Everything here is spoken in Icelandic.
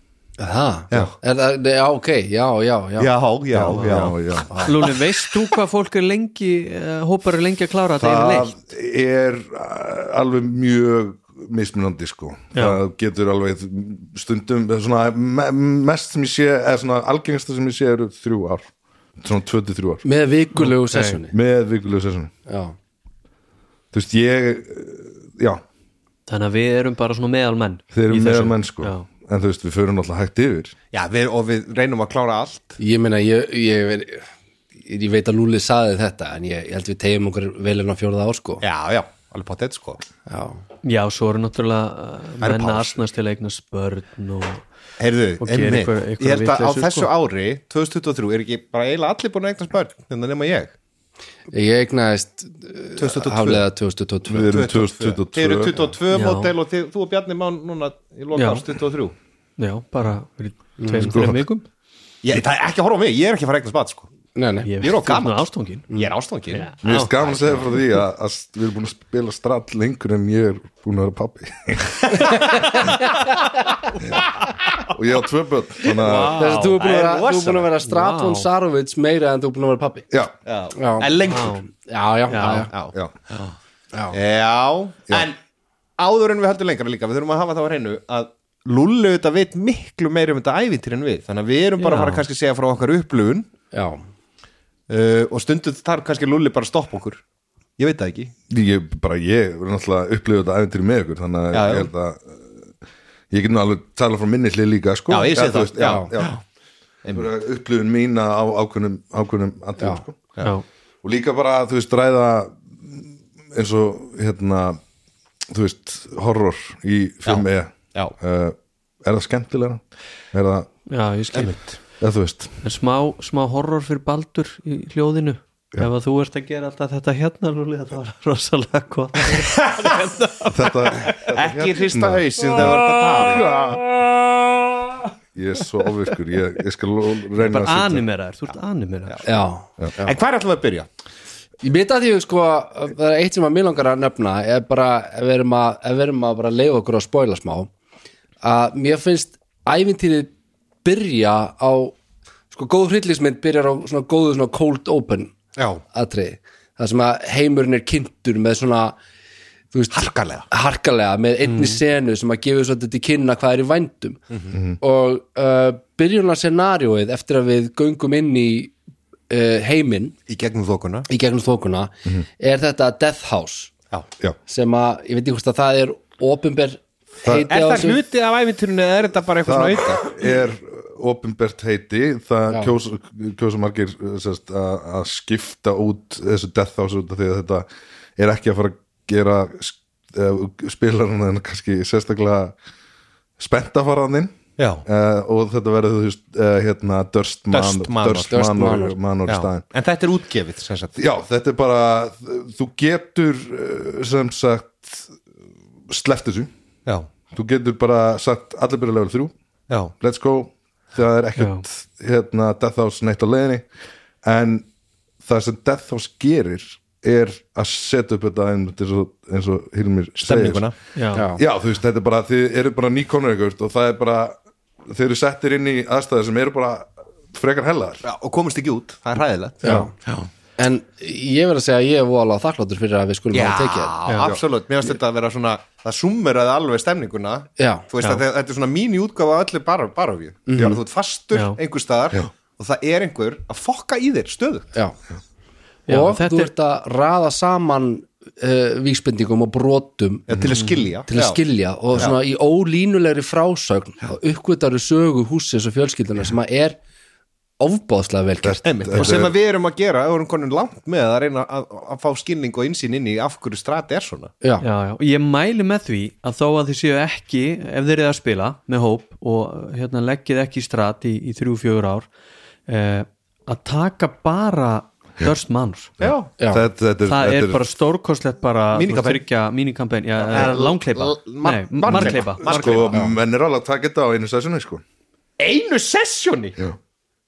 Það, Já. Er það- já, ok, já, já, já Já, já, já, já. Lúli, veist þú hvað fólk er lengi uh, hópar er lengi að klára þetta yfir það leik er uh, alveg mjög mismunandi sko það getur alveg stundum eða svona, me mest sem ég sé eða svona algengasta sem ég sé eru þrjú ár svona 23 ár Með vikulegu sessjóni með vikulegu sessjónu Já, þú veist ég, uh, já, Þannig að við erum bara svona meðal menn þeir í eru þessu. meðal menn sko Já. en þú veist við förum alltaf hægt yfir já við, og við reynum að klára allt ég meina, ég, ég, ver- ég veit að Lúli saði þetta En ég, ég held við tegjum okkur vel en á fjórða ár, sko Já, já, alveg pottet sko Já, Já, svo eru náttúrulega uh, Það eru menn að pásur. asnast til að eigna spörn og Heyrðu, Og gera einmitt, eitthvað- eitthvað ég held að á vitleysu, þessu sko. ári 2023 er ekki bara eiginlega allir búin að eignast börn en það nema ég ég eignaðist eh, 2022. Haflega við 2022 erum 22. Þið eru 2022 22 Já. mótel og þið, þú og Bjarni Már núna í Já. loka árs 23 já, bara fyrir Mm, tveim, sko. þreim vikum ég, Það er ekki að horfa á mig, ég er ekki að fara að eignast bad sko. Nei, nei, Ég Ég er of veist þú gamall. svona ástungin Ég er ástofangir Mér finnst gaman að segja frá því að, að við erum búin að spila strall lengur en ég er búin að vera pappi og ég á tvö börn þannig að Þess að þú er búin að vera, Það er þú er búin að vera Stratvon Vá. Sarovic meira en þú er búin að vera pappi já, Já, En lengur já, já, já, já. Já, já, Já, en áður en við höldum lengra líka við þurfum að hafa það á hreinu að Lullu þetta veit miklu meira um þetta ævintir en við þannig að við erum bara Já. að fara kannski að segja frá okkar upplöfun já. uh, og stundum þarf kannski Lulli bara að stoppa okkur ég veit það ekki ég bara ég er náttúrulega upplifið þetta æventir með ykkur þannig að Já, já. ég held að eh, ég get nú alveg tala frá minni hlið líka sko. Já, ég sé þú það. veist, já, Já. já. Bara upplifun mín á ákveðnum, ákveðnum atriðum, sko. Já, og líka bara þú veist ræða eins og hérna þú veist horror í 5E Já. Eh, er það skemmtilega er það, já, ég skil eða þú veist En smá, smá horror fyrir Baldur í hljóðinu Ef að þú ert að gera alltaf þetta hérna Lúli, þetta var rosalega gott þetta, hérna. þetta ekki hrista hausin þegar þetta tala ég er svo ofvirkur, ég, ég skal lo- reyna Bara að animeraður, þú ert animeraður já. en hvað er alltaf að byrja? Ég veit að því sko að það er eitt sem að mér langar að nefna er bara, ef við erum að, ef við erum að bara leifa okkur að spoila smá að mér finnst ævintýrið byrja á sko góð hryllismynd byrjar á svona góðu svona cold open Já, atriði það sem að heimurinn er kynntur með svona þú veist, Harkalega. harkalega með einni senu sem að gefa svolítið til kynna hvað er í vændum og uh, byrjunar scenarióið eftir að við göngum inn í uh, heiminn í gegnum þokuna í gegnum þókuna er þetta Death House já, sem að, ég veit ekki hvort að það er opinber heiti Er á það þessu. hluti af æfinturinu eða er þetta bara eitthvað svona auka? það er ofinbert heiti, það Já. kjósa, kjósa margir eh, sest, að, að skipta út þessu death house út af því að þetta er ekki að fara að gera eh, spilarinn en kannski sérstaklega spentafaraðin Já. uh, og þetta verður þú veist uh, hérna Dörst Dust Manor. Dust Manor Manor. Manor Já. staðin En þetta er útgefið sem sagt Já, þetta er bara þú getur eh, sem sagt sleppt þessu Já, þú getur bara sagt allir byrja level 3 já, let's go, það er ekkert hérna Death House neitt á leiðinni en það sem Death House gerir er að setja upp þetta einmitt eins og, eins og Hilmir segir. stemninguna já, Já, þú veist, þetta er bara, þið eru bara nýkonur ykkur og það er bara, þið eru settir inn í aðstæði sem eru bara frekar hellaðar já, og komist ekki út, það er hræðilegt Já, já, en ég verð að segja að ég er voðalega þakkláttur fyrir að við skulum já hafa tekið þetta. absolutt, mér finnst þetta að vera svona það summeraði alveg stemninguna Já. Þú veist að þetta er svona mín í útgáfa öllu bara, bara við Þú ert fastur Já. einhver staðar og það er einhver að fokka í þér stöðu Já. Já, og þetta þú er- ert að raða saman uh, vísbendingum og brotum Já, til að skilja til að skilja og svona í ólínulegri frásögn og uppgötaru sögu húsins og fjölskylduna sem að er ofbáðslega vel gert Einmitt. og sem að við erum að gera, við erum konin langt með að reyna að, að fá skilning og innsýn inn í af hverju strati er svona já, já, já. Og Ég mæli með því að þó að þið séu ekki ef þeir eru að spila með hóp og hérna, leggið ekki í strat í, í þrjú, fjögur ár eh, að taka bara Dörst Manor já, Já. þetta, þetta, það er þetta bara stórkostlegt bara Minikampen. mínikampain, Eh, langkleipa l- mar- Nei, markleipa. markleipa sko, menn er alveg að taka þetta á einu sessjónu sko. einu sessjóni já.